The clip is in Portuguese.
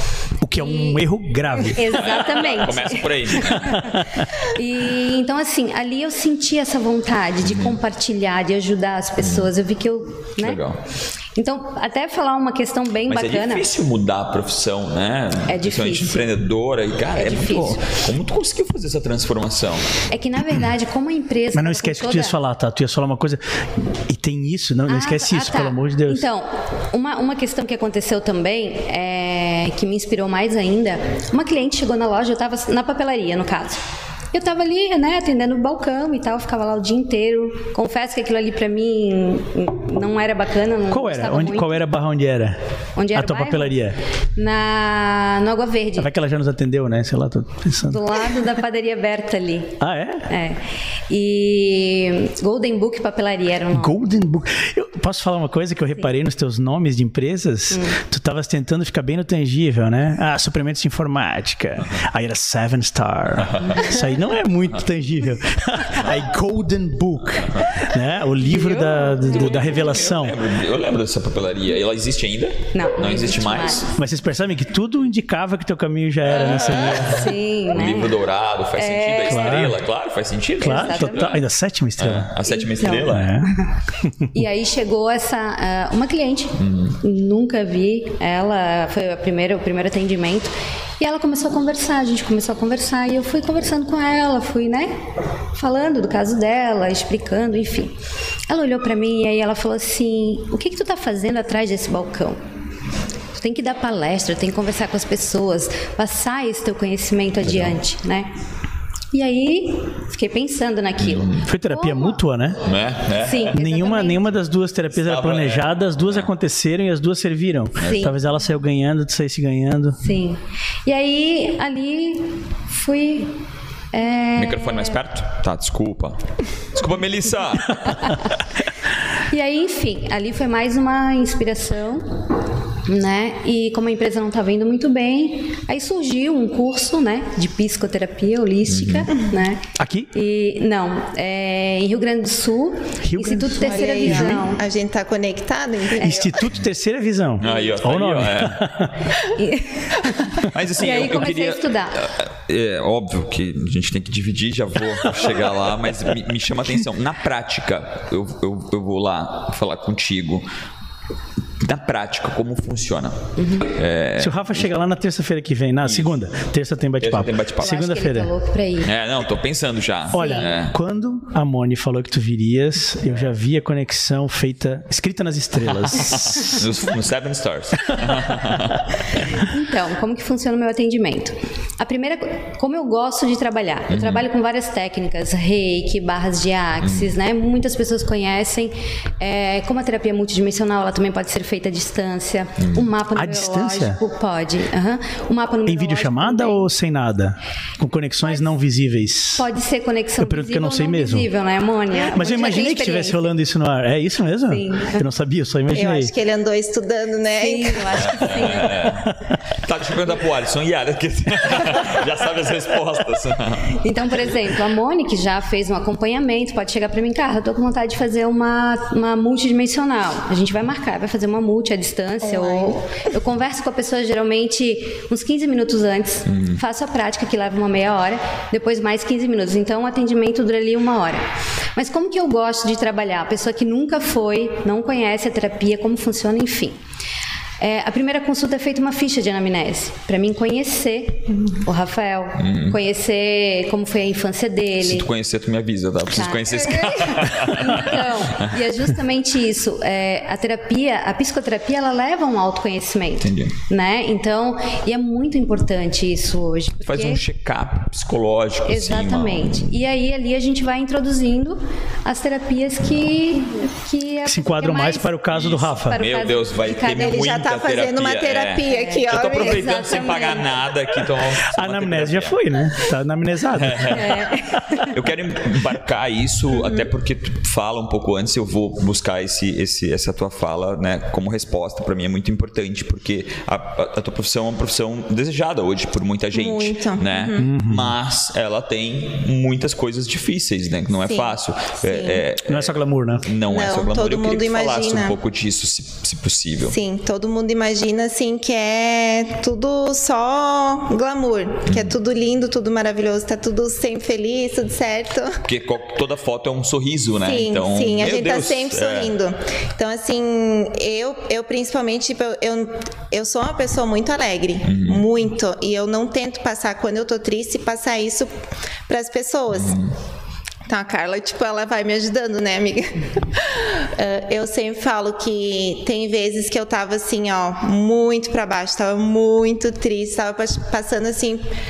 O que é um erro grave. Exatamente. Começa por aí. E então assim, ali eu senti essa vontade Uhum. de compartilhar, de ajudar as pessoas. Eu vi que eu, né? Legal. Então, até falar uma questão bem Mas bacana. é difícil mudar a profissão, né? É Principalmente difícil. empreendedora. E, cara, É é, muito. difícil. Como tu conseguiu fazer essa transformação? É que na verdade, como a empresa Mas não tava esquece com que tu ia toda- falar, tá? Tu ia falar uma coisa. E tem isso, não, não Ah, esquece ah, isso, tá. pelo amor de Deus. Então, uma, uma questão que aconteceu também, é, que me inspirou mais ainda, uma cliente chegou na loja, eu estava na papelaria, no caso. Eu estava ali, né, atendendo o balcão e tal, ficava lá o dia inteiro. Confesso que aquilo ali pra mim não era bacana. Não qual era? gostava Onde, muito. qual era a barra onde era? Onde era A o tua bairro? papelaria. Na, no Água Verde, Vai que ela já nos atendeu, né? Sei lá, tô pensando. do lado da padaria Berta ali. Ah, é? É. E Golden Book Papelaria era um Golden Book. Eu posso falar uma coisa que eu reparei nos teus nomes de Hum. empresas? Tu estavas tentando ficar bem no tangível, né? Ah, suprimentos de informática. Aí era Seven Star. Isso aí não é muito tangível. Aí Golden Book, né? O livro da, do- da revelação. Eu lembro, eu lembro dessa papelaria. Ela existe ainda? Não, Não, não existe, existe mais. mais. Mas vocês percebem que tudo indicava que teu caminho já era nessa É, linha. Sim, O Um livro né? dourado, faz sentido. A Claro. estrela, claro, faz sentido. Claro, Exatamente. total. Ainda sétima estrela. A sétima Então. estrela? É. E aí chegou essa ah, uma cliente, nunca vi ela, foi a primeira, o primeiro atendimento. E ela começou a conversar, a gente começou a conversar e eu fui conversando com ela, fui, né, falando do caso dela, explicando, enfim. Ela olhou pra mim e aí ela falou assim: "O que que tu tá fazendo atrás desse balcão?" Tu tem que dar palestra, tem que conversar com as pessoas, passar esse teu conhecimento adiante, né? E aí, fiquei pensando naquilo. Foi terapia Como- mútua, né? Né? Né? Sim. Nenhuma, exatamente. nenhuma das duas terapias era Estava, é. planejada, as duas aconteceram e as duas serviram. Sim. Talvez ela saiu ganhando, tu saísse ganhando. Sim. E aí, ali, fui. é, Microfone mais perto? Tá, desculpa. Desculpa, Melissa. E aí, enfim, ali foi mais uma inspiração, né? E como a empresa não estava indo muito bem, aí surgiu um curso, né, de psicoterapia holística, Uhum. né? Aqui? E não, é, em Rio Grande do Sul, Rio Grande do Instituto Sul. Terceira Olha aí, ó. Visão. A gente tá conectado, entendeu? tá Instituto Terceira Visão. Aí, ó. tá Olha o aí, ó, nome. é. E- Mas assim, E aí eu, eu comecei queria. a estudar. É, é óbvio que a gente tem que dividir, já vou chegar lá, mas me, me chama a atenção. Na prática, eu, eu, eu vou lá falar contigo. Na prática, como funciona? Uhum. é. Se o Rafa chegar lá na terça-feira que vem, na segunda, terça tem bate-papo. Terça tem bate-papo. Eu acho que ele tá Segunda-feira. louco pra ir. É, não, tô pensando já. Olha, É. quando a Moni falou que tu virias, eu já vi a conexão feita, escrita nas estrelas. Nos, nos Seven Stars. Então, como que funciona o meu atendimento? A primeira, co- como eu gosto de trabalhar, Uhum. eu trabalho com várias técnicas, reiki, Uhum. eh, barras de axis, né? Muitas pessoas conhecem. É, como a terapia multidimensional, ela também pode ser perfeita distância, o mapa Uhum. À numerológico. distância? Pode. aham. O mapa Em numerológico videochamada também. ou sem nada? Com conexões não visíveis? Pode ser conexão Eu pergunto que eu não visível sei ou mesmo. visível, né, Mônia? Mas eu Mônia já tem imaginei que estivesse experiência. rolando isso no ar. É isso mesmo? Sim. Eu não sabia, eu só Eu imaginei. acho que é ele andou estudando, né? Sim, eu acho que sim. Tá, deixa eu perguntar pro Alisson. Yara, que já sabe as respostas. Então, por exemplo, a Mônica já fez um acompanhamento, pode chegar pra mim, cara, eu tô com vontade de fazer uma, uma multidimensional. A gente vai marcar, vai fazer uma multi à distância. Ou... Eu converso com a pessoa geralmente uns 15 minutos antes, faço a prática que leva uma meia hora, depois mais 15 minutos. Então, o atendimento dura ali uma hora. Mas como que eu gosto de trabalhar? A pessoa que nunca foi, não conhece a terapia, como funciona, enfim. É, a primeira consulta é feita uma ficha de anamnese, para mim conhecer o Rafael, conhecer como foi a infância Uhum. Se dele. tu conhecer, tu me avisa, tá? Eu Preciso Tá. conhecer esse cara. Então, e é justamente isso. é, a terapia, a psicoterapia, ela leva a um autoconhecimento. Entendi. Né? Então, e é muito importante isso hoje. Porque... Faz um check-up psicológico, Exatamente. assim. e aí ali a gente vai introduzindo as terapias que que, a Se enquadram que mais para o caso do Rafa. Para mano. o Meu caso Deus, vai de ter cada- muita Ele já tá fazendo uma terapia é. aqui, ó. Eu tô aproveitando Exatamente. sem pagar nada aqui. Então, A anamnese já foi, né? Tá anamnesada. É, Eu quero embarcar isso, Uhum. até porque tu fala um pouco antes, eu vou buscar esse, esse- essa tua fala né, como resposta. Pra mim é muito importante, porque a, a- a tua profissão é uma profissão desejada hoje por muita gente. Muito. Uhum. Né? Mas ela tem muitas coisas difíceis, né? Que não é Sim, fácil. É- sim. é- Não é só glamour, né? não, é Não, só glamour. todo eu queria mundo que tu falasse um imagina. pouco disso, se, se possível. Sim, todo mundo imagina assim que é tudo só glamour, que é Uhum. tudo lindo, tudo maravilhoso, tá tudo sempre feliz, tudo certo. Porque qual- toda foto é um sorriso, né? Sim, então, sim, a meu gente tá Deus, sempre é. sorrindo. Então, assim, eu, eu principalmente, tipo, eu, eu, eu sou uma pessoa muito alegre, Uhum. muito. E eu não tento passar, quando eu tô triste, passar isso pras pessoas. Então, a Carla, tipo, ela vai me ajudando, né, amiga? Eh, eu sempre falo que tem vezes que eu tava assim, ó, muito pra baixo, tava muito triste, tava pas- passando assim